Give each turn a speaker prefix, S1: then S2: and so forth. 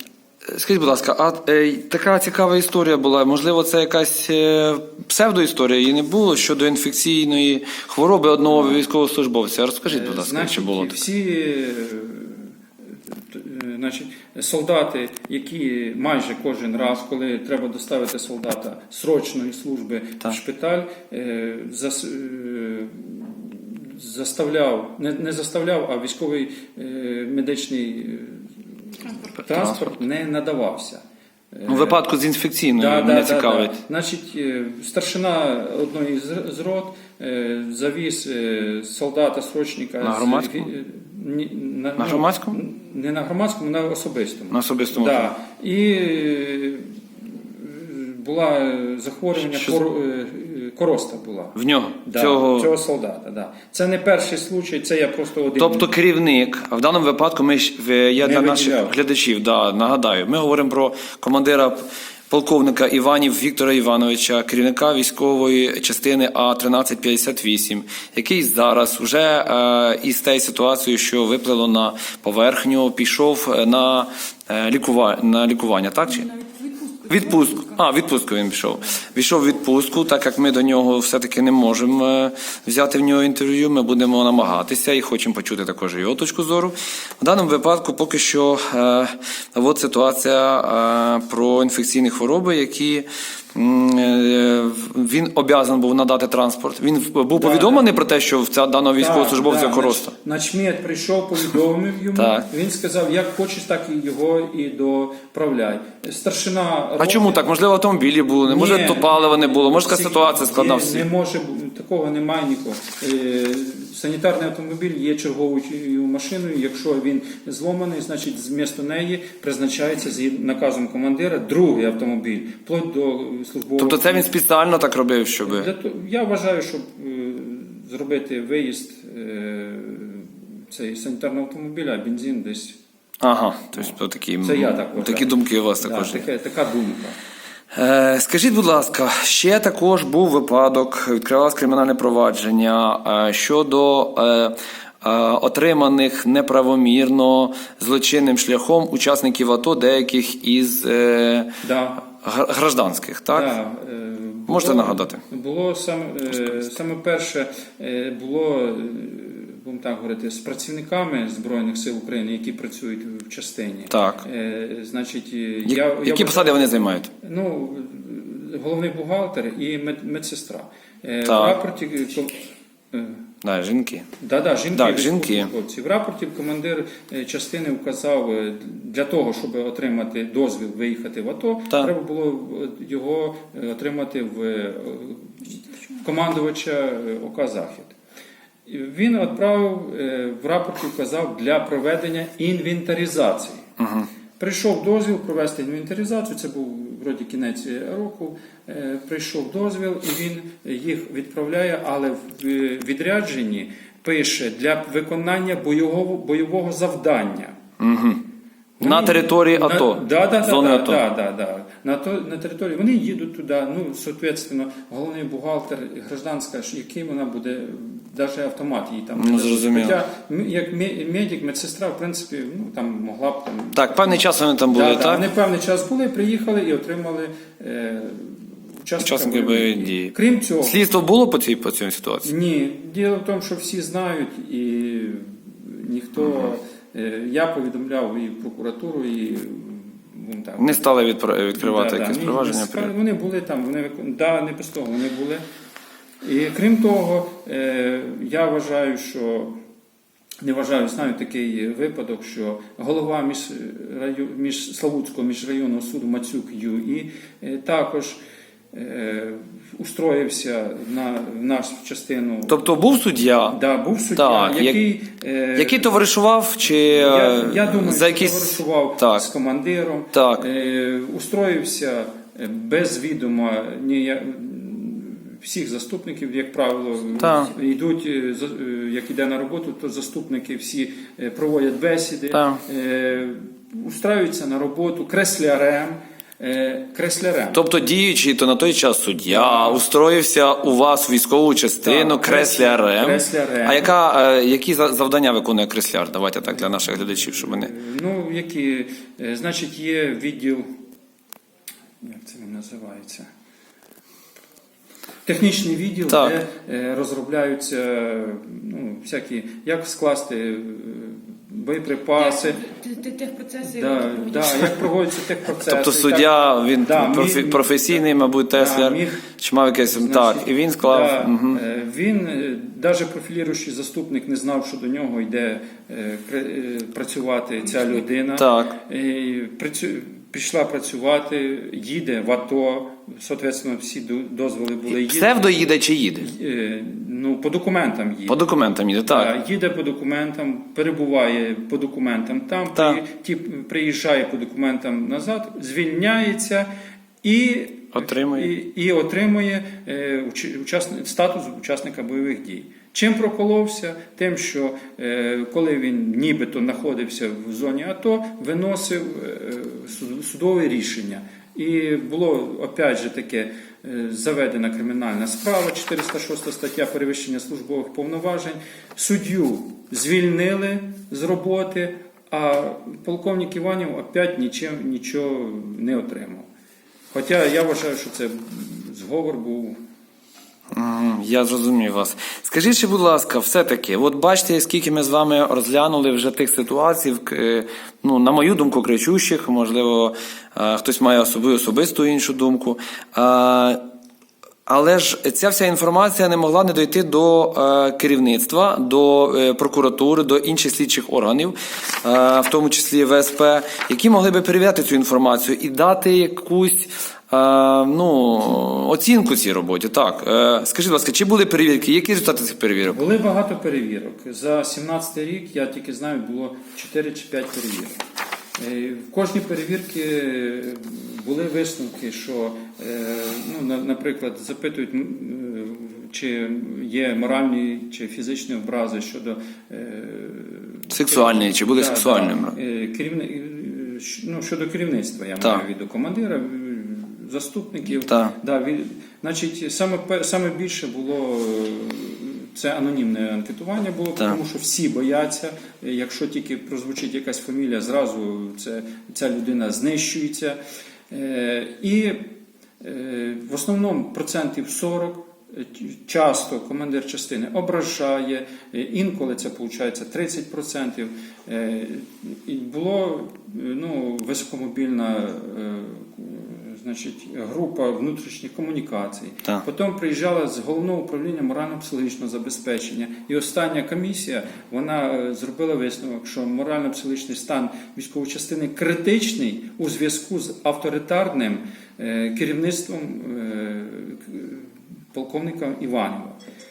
S1: Скажіть, будь ласка, а е, така цікава історія була. Можливо, це якась е, псевдоісторія її не було щодо інфекційної хвороби одного військовослужбовця. Розкажіть, будь ласка,
S2: Значить,
S1: чи було таке?
S2: всі е, е, значить, солдати, які майже кожен раз, коли треба доставити солдата срочної служби
S1: Так.
S2: в шпиталь, е, зас- е, заставляв, не, не заставляв, а військовий е, медичний е, транспорт не надавався. Е,
S1: Ну, випадку з інфекційною
S2: Да,
S1: мене
S2: да, да,
S1: цікавить.
S2: да. Значить, е, старшина одної з- рот е, завіз е, солдата срочника
S1: На громадському?
S2: е, на,
S1: На громадському?
S2: Не на громадському, на особистому.
S1: На особистому.
S2: Да. І е, була е, захворювання
S1: Що-
S2: е, е, короста була.
S1: В нього
S2: Да,
S1: цього.
S2: цього солдата. Да. Це не перший случай, це я просто один.
S1: Тобто керівник, а в даному випадку ми ж- в- я
S2: Не
S1: для наших
S2: виділяв.
S1: глядачів да, нагадаю. Ми говоримо про командира полковника Іванів Віктора Івановича, керівника військової частини А 1358, який зараз вже е, із тією ситуацією, що виплило на поверхню, пішов е, на, е, лікува... на лікування, так чи?
S3: Відпустку.
S1: А, відпустку він пішов. Війшов відпустку, так як ми до нього все-таки не можемо е, взяти в нього інтерв'ю. Ми будемо намагатися і хочемо почути також його точку зору. В даному випадку поки що е, от ситуація е, про інфекційні хвороби, які він обязан був надати транспорт. Він був повідомлений про те, що в ця даного військовослужбовця
S2: Так,
S1: короста.
S2: Начмет прийшов, повідомив йому.
S1: Так.
S2: Він сказав, як хочеш, так і його і доправляй. Старшина
S1: А
S2: роти-
S1: чому так? Можливо, автомобілі були, не може то палива не було, може така ситуація складна всі.
S2: Не може такого немає нікого. Санітарний автомобіль є черговою машиною. Якщо він зломаний, значить з неї призначається з наказом командира другий автомобіль, вплоть до службового.
S1: Тобто це він спеціально так робив, щоб.
S2: Я вважаю, щоб е, зробити виїзд е, цей санітарного автомобіля, а бензин десь.
S1: Ага, тобто такі,
S2: Це я так
S1: такі думки у вас також. є.
S2: таке, така думка.
S1: Е, скажіть, будь ласка, ще також був випадок, відкривалось кримінальне провадження е, щодо е, отриманих неправомірно злочинним шляхом учасників АТО деяких із
S2: Да.
S1: гражданських, так?
S2: Да,
S1: Можете
S2: було-
S1: нагадати?
S2: Було саме, саме перше було, будемо так говорити, з працівниками Збройних сил України, які працюють в частині.
S1: Так.
S2: Е, Значить, е,
S1: Я,
S2: я, я
S1: які посади вони займають?
S2: Ну, головний бухгалтер і мед, медсестра. Е, В рапорті
S1: Да, жінки.
S2: Да, да, жінки,
S1: Так, жінки.
S2: В рапорті командир частини вказав для того, щоб отримати дозвіл виїхати в АТО,
S1: Так.
S2: треба було його отримати в командувача ОК Захід. Він відправив е, в рапорті вказав для проведення інвентаризації. Прийшов дозвіл провести інвентаризацію, це був вроді кінець року. Е, Прийшов дозвіл, і він їх відправляє, але в е, відрядженні пише для виконання бойового, бойового завдання.
S1: На території АТО.
S2: Да, да,
S1: зони
S2: да,
S1: АТО.
S2: Да, да, да. На, то, на території. Вони їдуть туди, ну, соответственно, головний бухгалтер, гражданська, який вона буде, навіть автомат їй там.
S1: Ну, зрозуміло.
S2: Хоча, м- як ме- медик, медсестра, в принципі, ну, там могла б там.
S1: Так, певний час вони там були,
S2: да, да,
S1: так?
S2: Вони певний час були, приїхали і отримали е, учасника
S1: Учасники бойових дій.
S2: Крім цього,
S1: Слідство було по цій по цій ситуації?
S2: ні, діло в тому, що всі знають, і ніхто. Е, Я повідомляв і прокуратуру, і будемо так.
S1: Не стали відпра- відкривати
S2: Да, да,
S1: якесь
S2: ні,
S1: провадження.
S2: скажу, Вони були там, вони викон- да, не без того, вони були. І крім того, е, я вважаю, що не вважаю, знаю такий випадок, що голова між, раю, між Славутського міжрайонного суду Мацюк ЮІ е, також устроївся на нашу частину.
S1: Тобто був суддя,
S2: Да, був суддя,
S1: Так, як-
S2: який, е,
S1: який товаришував чи
S2: я,
S1: е,
S2: я думаю,
S1: за
S2: що
S1: якісь
S2: товаришував
S1: так.
S2: з командиром,
S1: Так.
S2: Е, устроївся е, без відома ні, всіх заступників, як правило,
S1: Так.
S2: йдуть, е, е, як іде на роботу, то заступники всі е, проводять бесіди.
S1: Так.
S2: Е, устраюється на роботу креслярем. Е, Креслярем.
S1: Тобто діючий то на той час суддя устроївся у вас в військову частину
S2: Так,
S1: креслярем.
S2: креслярем.
S1: А яка, е, які за- завдання виконує кресляр? Давайте так для наших глядачів, щоб вони.
S2: Ну, які, е, значить, є відділ, як це він називається? Технічний відділ,
S1: Так.
S2: де розробляються ну, всякі, як скласти боєприпаси,
S3: Техпроцеси
S2: да, да, як проводяться техпроцеси.
S1: Тобто
S2: так.
S1: суддя, він
S2: Да,
S1: профі-
S2: міг-
S1: професійний, мабуть,
S2: Да, міг-
S1: чи мав якесь
S2: Значить,
S1: так, і він склав.
S2: да, е, Він, навіть профіліруючий заступник, не знав, що до нього йде е, е, працювати ця людина.
S1: Так.
S2: І працю- Пішла працювати, їде в АТО, соответственно, всі до- дозволи були їде.
S1: Псевдо їде чи їде?
S2: Е, Ну, по документам їде.
S1: По документам їде, так.
S2: Їде по документам, перебуває по документам там,
S1: Так.
S2: при- ті, приїжджає по документам назад, звільняється і
S1: Отримує.
S2: і, і отримує е, уч- учасни- статус учасника бойових дій. Чим проколовся? Тим, що е, коли він нібито знаходився в зоні АТО, виносив е, судове рішення. І було опять же таке заведена кримінальна справа, 406 стаття перевищення службових повноважень. Суддю звільнили з роботи, а полковник Іванів опять нічим нічого не отримав. Хоча я вважаю, що це зговор був.
S1: Я зрозумів вас. Скажіть, ще, будь ласка, все-таки, от бачите, скільки ми з вами розглянули вже тих ситуацій, е, ну, на мою думку, кричущих, можливо, е, хтось має особи, особисту іншу думку. Е, Але ж ця вся інформація не могла не дойти до керівництва, до прокуратури, до інших слідчих органів, в тому числі ВСП, які могли би перевіряти цю інформацію і дати якусь ну, оцінку цій роботі. Так, е, скажіть, будь ласка, чи були перевірки? Які результати цих перевірок?
S2: Були багато перевірок. За 17 рік, я тільки знаю, було 4 чи 5 перевірок. Е, В кожній перевірці е, були висновки, що, е, ну, на- наприклад, запитують, е, чи є моральні чи фізичні образи щодо е,
S1: Сексуальні, чи були
S2: Да,
S1: сексуальними?
S2: Е, Керівни... е, ну, щодо керівництва, я
S1: Так.
S2: маю від командира, е, заступників.
S1: Так.
S2: Да, від... Значить, саме, саме більше було е, це анонімне анкетування було,
S1: Так.
S2: тому що всі бояться, якщо тільки прозвучить якась фамілія, зразу це, ця людина знищується. Е, І е, в основному процентів 40 е, часто командир частини ображає, інколи це виходить 30%. Е, було ну, високомобільна значить, група внутрішніх комунікацій.
S1: Так.
S2: Потім приїжджала з головного управління морально-психологічного забезпечення. І остання комісія вона е, зробила висновок, що морально-психологічний стан військової частини критичний у зв'язку з авторитарним е, керівництвом е, полковника Іванова.